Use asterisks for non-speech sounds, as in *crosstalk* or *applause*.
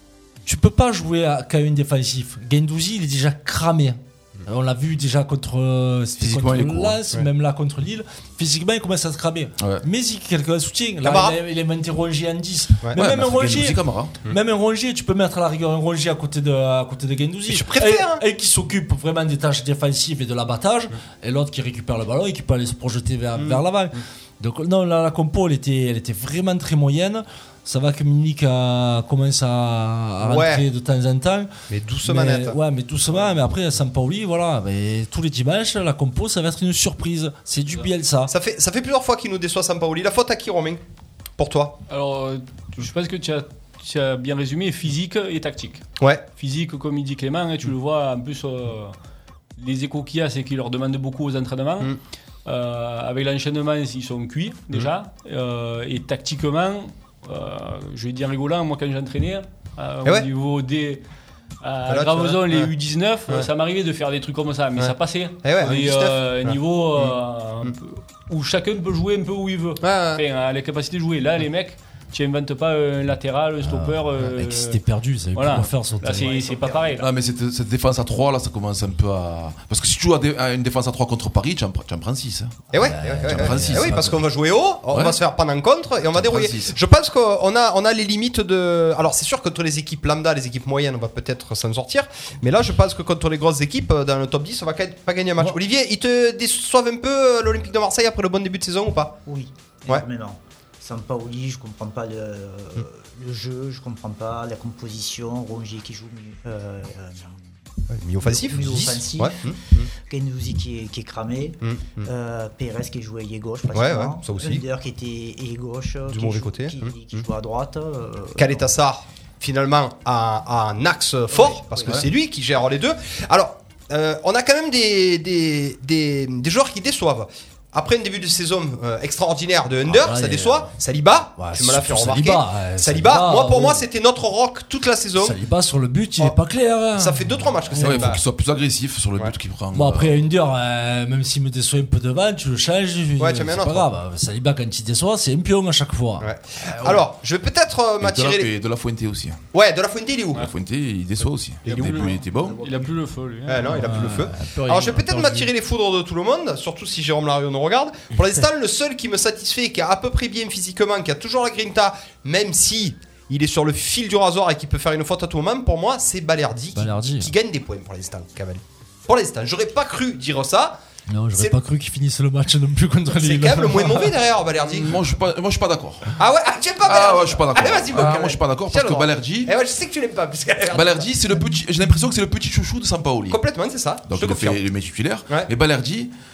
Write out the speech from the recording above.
tu peux pas jouer à KO défensif. Gendouzi, il est déjà cramé. Hmm. On l'a vu déjà contre, euh, c'était Physiquement, contre il est court, Lens, ouais. même là contre Lille. Physiquement, il commence à se cramer. Mais il quelqu'un de soutien. Là, Camara. il est- il est maintenant rongé en 10. Ouais. Mais Ouais, même, mais un c'est rongé, Guendouzi, Camara. Hmm. même un rongé, tu peux mettre à la rigueur un rongé à côté de, à côté de Guendouzi. Mais je préfère, hein, Et, et qui s'occupe vraiment des tâches défensives et de l'abattage. Et l'autre qui récupère le ballon et qui peut aller se projeter vers, vers l'avant. Donc, non, la, la compo, elle était, elle était vraiment très moyenne. Ça va que Milik a- commence à, à Ouais. rentrer de temps en temps. Mais doucement, Mais- net. Ouais, mais doucement. Mais après, à Sampaoli, voilà. Mais tous les dimanches, la compo, ça va être une surprise. C'est du Bielsa. Ça fait ça fait plusieurs fois qu'il nous déçoit Sampaoli. La faute à qui Romain Pour toi Alors, euh, je pense que tu as, tu as bien résumé physique et tactique. Ouais. Physique, comme il dit Clément, hein, tu le Mm. vois en plus, euh, les échos qu'il y a, c'est qu'il leur demande beaucoup aux entraînements. Mm. Euh, avec l'enchaînement, ils sont cuits déjà. Euh, et tactiquement, euh, je vais dire rigolant, moi quand j'entraînais, euh, Eh au ouais. niveau des. À Ah là, tu Graveson, vois, les ouais. U19, Ouais. ça m'arrivait de faire des trucs comme ça, mais Ouais. ça passait. Eh ouais, Et, U19, euh, ouais. Mm. niveau euh, un peu- où chacun peut jouer un peu où il veut. Enfin, à la capacité de jouer. Là, les mecs, tu inventes pas un latéral, un stopper. Ah, euh, mec, c'était perdu, ils savaient plus quoi faire sur le Là, terrain. c'est c'est pas pareil. là. Non, mais cette, cette défense à 3, là, ça commence un peu à. Parce que si tu joues à, dé- à une défense à 3 contre Paris, tu en, pr- tu en prends 6. Et ouais, tu eh ouais, en eh ouais. prends 6. Eh oui, parce qu'on va jouer haut, on Ouais. va se faire prendre en contre et on va dérouiller. Francis. Je pense qu'on a, on a les limites de. Alors, c'est sûr que contre les équipes lambda, les équipes moyennes, on va peut-être s'en sortir. Mais là, je pense que contre les grosses équipes, euh, dans le top 10, on va quand même pas gagner un match. Olivier, ils te déçoivent un peu euh, l'Olympique de Marseille après le bon début de saison ou pas Oui. Ouais. Mais non. Sampaoli, je comprends pas le, le jeu, je comprends pas la composition. Rongier qui joue mieux. euh, euh, milieu offensif, milieu 10, offensif. ouais. Guendouzi Mmh. qui est, qui est cramé. Mm, mm. euh, Pérez qui joue ailier gauche. Ouais, pratiquement, ouais, ça aussi. Under qui était ailier gauche. Du qui mauvais joue- côté. Qui, Mm, qui joue à droite. euh, Caletassar finalement a, a un axe fort parce que oui. c'est lui qui gère les deux. Alors, euh, on a quand même des, des, des, des joueurs qui déçoivent. Après un début de saison euh, extraordinaire de Under, Ah, ça ouais, déçoit. Saliba, tu me l'as fait surtout remarquer. Saliba, ouais, Saliba, Saliba, moi pour ouais. moi c'était notre rock toute la saison. Saliba sur le but, il est pas clair. hein. Ça fait 2-3 matchs que Ouais, il Saliba. faut qu'il soit plus agressif sur le but qu'il prend. Bon, après, à une heure, euh, même s'il me déçoit un peu devant, tu le changes. Ouais, euh, tu en mets un c'est pas autre. grave. Saliba, quand il déçoit, c'est un pion à chaque Ah. fois. Euh, oh. Alors, je vais peut-être euh, Et de, m'attirer. la, les- et de la Fuente aussi. hein. Ouais, de la Fuente, il est où De la Fuente, il déçoit aussi. Il, est où, il était bon. Il a plus le feu, lui. hein. Ah non, il a plus le feu. Ouais, Alors je vais il- peut-être il- m'attirer les foudres de tout le monde, surtout si Jérôme Larion nous regarde. Pour l'instant, le seul qui me satisfait, et qui est à peu près bien physiquement, qui a toujours la grinta, même si il est sur le fil du rasoir et qui peut faire une faute à tout moment, pour moi, c'est Balerdi, qui- Qui, gagne des points pour l'instant, Caval. Pour l'instant, j'aurais pas cru dire ça. Non, j'aurais C'est- pas cru qu'il finisse le match non plus contre C'est Lille. quand même le *laughs* moins mauvais derrière Balerdi. Moi, je suis pas, moi, je suis pas d'accord. Ah ouais, ah, tu aimes pas Ah Balerdi ouais, je suis pas d'accord. Allez, vas-y, Ah, Bob. moi, je suis pas d'accord parce Tiens, que Laurent. Balerdi- Bah, Eh ouais, je sais que tu l'aimes pas. parce que- Balerdi, c'est le petit. J'ai l'impression que c'est le petit chouchou de Sampaoli. Complètement, c'est ça. Donc Ah, je il te a fait confirme. le métier titulaire. Ouais. Mais Balerdi,